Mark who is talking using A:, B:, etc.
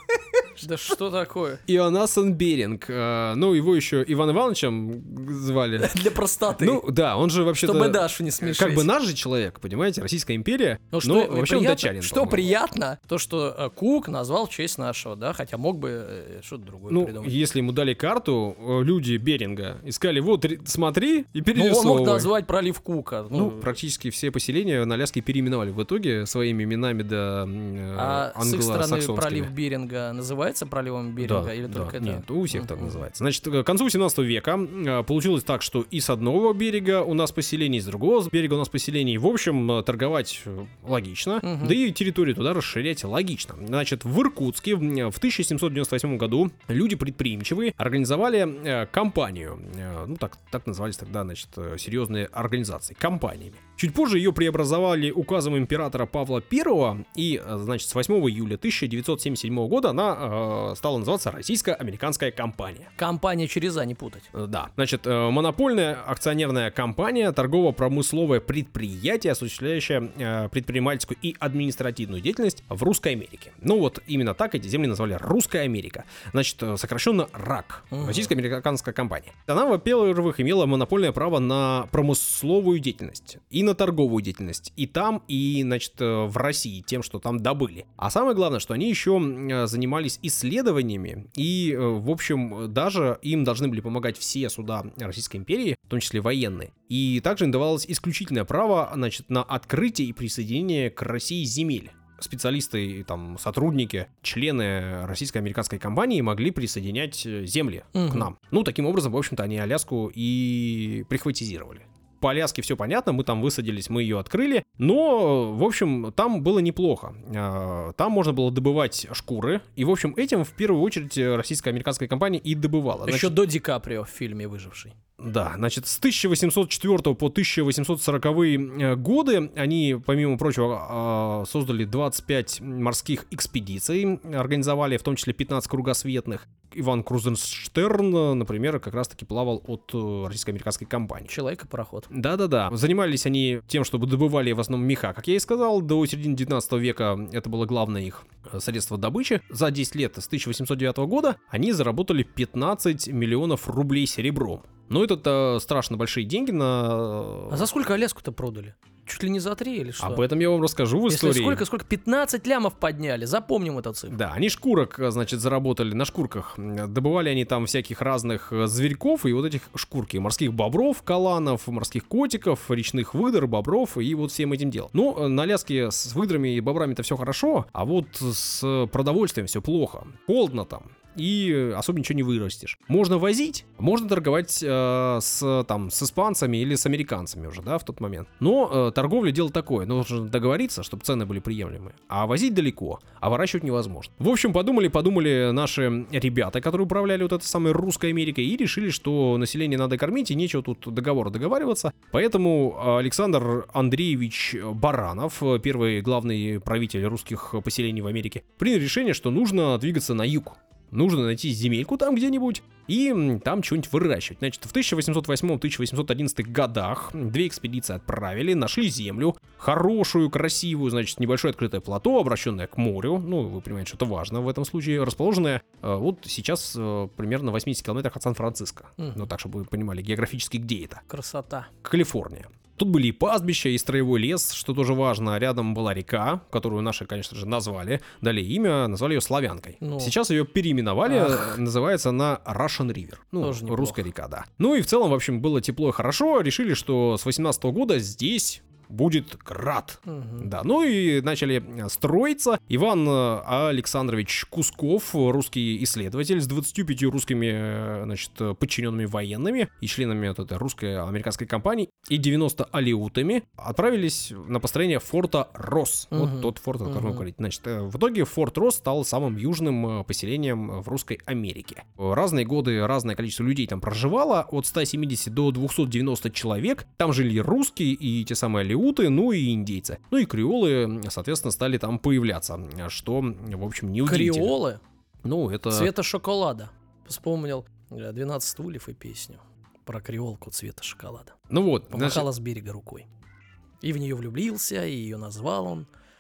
A: Да что такое?
B: Ионассон Беринг. э, Ну, его еще Иван Ивановичем звали.
A: Для простоты.
B: Ну, да, он же вообще-то...
A: чтобы Дашу не смешить.
B: Как бы наш же человек, понимаете, Российская империя.
A: Ну, что,
B: но вообще он
A: приятно-
B: датчанин.
A: Что
B: по-моему.
A: приятно, то, что э, Кук назвал в честь нашего, да, хотя мог бы э, что-то другое
B: Ну,
A: придумать.
B: если ему дали карту, люди Беринга искали, вот, смотри и
A: Ну, он
B: перерисовывай.
A: мог назвать пролив Кука.
B: Ну,
A: Ну,
B: практически все поселения на Аляске переименовали в итоге своими именами до э,
A: а с их стороны
B: англосаксонскими.
A: пролив Беринга называется проливом Беринга
B: Да,
A: или
B: да,
A: только это?
B: Нет, у всех так называется. Значит, к концу 17 века э, получилось так, что и с одного берега у нас поселение, и с другого берега у нас поселение. В общем, э, торговать э, логично,
A: Мгм.
B: да и территорию туда расширять логично. Значит, в Иркутске в в 1798 году люди предприимчивые организовали компанию. Ну, так, так назывались тогда, значит, серьезные организации. Компаниями. Чуть позже ее преобразовали указом императора Павла I, и, э, значит, с 8 июля 1977 года она э, стала называться Российско-американская компания.
A: Компания через А не путать.
B: Э, Да, значит, э, монопольная акционерная компания, торгово-промысловое предприятие, осуществляющее э, предпринимательскую и административную деятельность в Русской Америке. Ну вот именно так эти земли назвали Русская Америка. Значит, э, сокращенно РАК,
A: Мгм.
B: российско-американская компания. Она, во-первых, имела монопольное право на промысловую деятельность и на торговую деятельность. И там, и, значит, э, в России, тем, что там добыли. А самое главное, что они еще э, занимались исследованиями, и, э, в общем, даже им должны были помогать все суда Российской империи, в том числе военные. И также им давалось исключительное право, значит, на открытие и присоединение к России земель специалисты, там сотрудники, члены российско-американской компании могли присоединять земли к
A: Мгм.
B: нам. Ну, таким образом, в общем-то, они Аляску и прихватизировали. По Аляске все понятно, мы там высадились, мы ее открыли, но, в общем, там было неплохо. А, Там можно было добывать шкуры, и, в общем, этим в первую очередь российско-американская компания и добывала.
A: Еще
B: Значит,
A: до Ди Каприо в фильме «Выживший».
B: Да, значит, с 1804 по 1840 э, годы они, помимо прочего, а, создали 25 морских экспедиций, организовали в том числе 15 кругосветных. Иван Крузенштерн, например, как раз-таки плавал от э, российско-американской компании.
A: Человек и пароход.
B: Да-да-да. Занимались они тем, чтобы добывали в основном меха, как я и сказал. До середины 19 века это было главное их э, средство добычи. За 10 лет с 1809 года они заработали 15 миллионов рублей серебром. Но это страшно большие деньги на...
A: А за сколько Аляску-то продали? Чуть ли не за три или что?
B: Об этом я вам расскажу в
A: Если
B: истории.
A: сколько, сколько? 15 лямов подняли. Запомним эту цифру.
B: Да, они шкурок, значит, заработали на шкурках. Добывали они там всяких разных э, зверьков и вот этих шкурки. Морских бобров, каланов, морских котиков, речных выдр, бобров и вот всем этим делом. Ну, на Аляске с выдрами и бобрами-то все хорошо, а вот с продовольствием все плохо. Холодно там и особо ничего не вырастешь. Можно возить, можно торговать э, с, там, с испанцами или с американцами уже, да, в тот момент. Но э, торговля дело такое, нужно договориться, чтобы цены были приемлемые. А возить далеко, а выращивать невозможно. В общем, подумали, подумали наши ребята, которые управляли вот этой самой русской Америкой, и решили, что население надо кормить, и нечего тут договор договариваться. Поэтому Александр Андреевич Баранов, первый главный правитель русских поселений в Америке, принял решение, что нужно двигаться на юг. Нужно найти земельку там где-нибудь и там что-нибудь выращивать. Значит, в 1808-1811 годах две экспедиции отправили, нашли землю, хорошую, красивую, значит, небольшое открытое плато, обращенное к морю, ну, вы понимаете, что это важно в этом случае, расположенное э, вот сейчас э, примерно в 80 километрах от Сан-Франциско. Mm. Ну, так, чтобы вы понимали географически, где это.
A: Красота.
B: Калифорния. Тут были и пастбища, и строевой лес, что тоже важно. Рядом была река, которую наши, конечно же, назвали. Дали имя, назвали ее Славянкой. Ну. Сейчас ее переименовали, Ах. называется она Russian River. Ну, тоже русская река, да. Ну и в целом, в общем, было тепло и хорошо. Решили, что с 18 года здесь будет град. Угу. Да, ну и начали строиться. Иван э, Александрович Кусков, русский исследователь с 25 русскими, э, значит, подчиненными военными и членами вот этой русской американской компании и 90 алиутами отправились на построение форта Рос. Угу. Вот тот форт, о котором угу. говорить. Значит, э, в итоге форт Рос стал самым южным поселением в русской Америке. Разные годы разное количество людей там проживало, от 170 до 290 человек. Там жили русские и те самые алиуты алиуты, ну и индейцы. Ну и креолы, соответственно, стали там появляться, что, в общем, не удивительно.
A: Креолы?
B: Ну, это...
A: Цвета шоколада. Вспомнил 12 э, стульев и песню про креолку цвета шоколада.
B: Ну вот.
A: Помахала значит... с берега рукой. И в нее влюбился, и ее назвал он